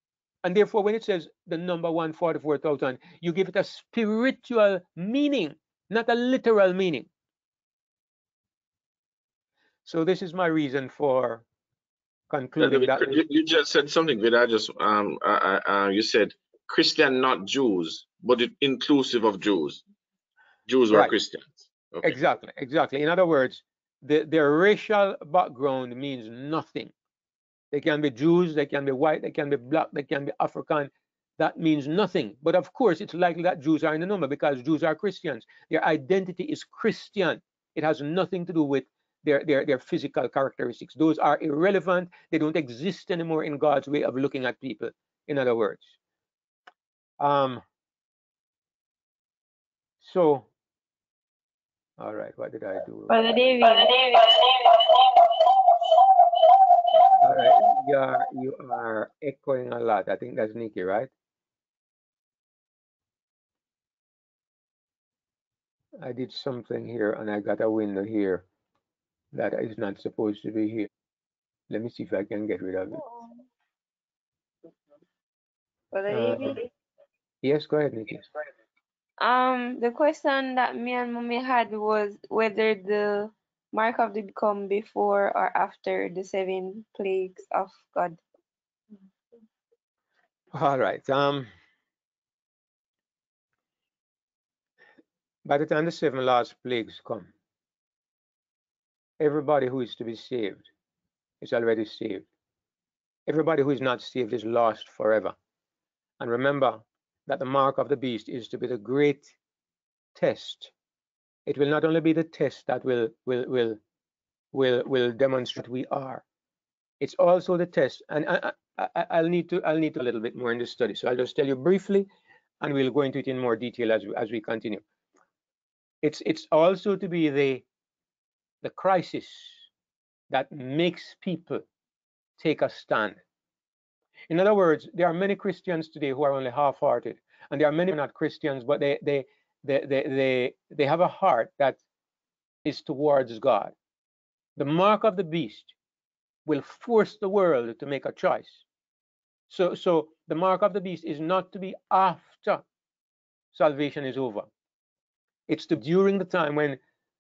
And therefore, when it says the number 144,000, you give it a spiritual meaning, not a literal meaning. So this is my reason for concluding yeah, that. You, you, just said something that I just, um, uh, uh, you said Christian, not Jews, but it, inclusive of Jews. Jews were right. Christians. Okay. Exactly, exactly. In other words, the, their racial background means nothing. They can be Jews, they can be white, they can be black, they can be African. That means nothing. But of course, it's likely that Jews are in the number because Jews are Christians. Their identity is Christian. It has nothing to do with their, their, their physical characteristics. Those are irrelevant. They don't exist anymore in God's way of looking at people, in other words. Um, so, all right, what did I do? Brother David. All right, you are, you are echoing a lot. I think that's Nikki, right? I did something here and I got a window here that is not supposed to be here. Let me see if I can get rid of it. Brother uh, David. Yes, go ahead, Nikki. Um, the question that me and mommy had was whether the mark of the come before or after the seven plagues of God. All right. Um, by the time the seven last plagues come, everybody who is to be saved is already saved. Everybody who is not saved is lost forever. And remember, that the mark of the beast is to be the great test. It will not only be the test that will will will will will demonstrate we are. It's also the test, and I, I, will need to I'll need a little bit more in this study. So I'll just tell you briefly, and we'll go into it in more detail as we, as we continue. It's it's also to be the the crisis that makes people take a stand. In other words, there are many Christians today who are only half-hearted, and there are many who are not Christians, but they they they they they, they have a heart that is towards God. The mark of the beast will force the world to make a choice. So so the mark of the beast is not to be after salvation is over. It's to during the time when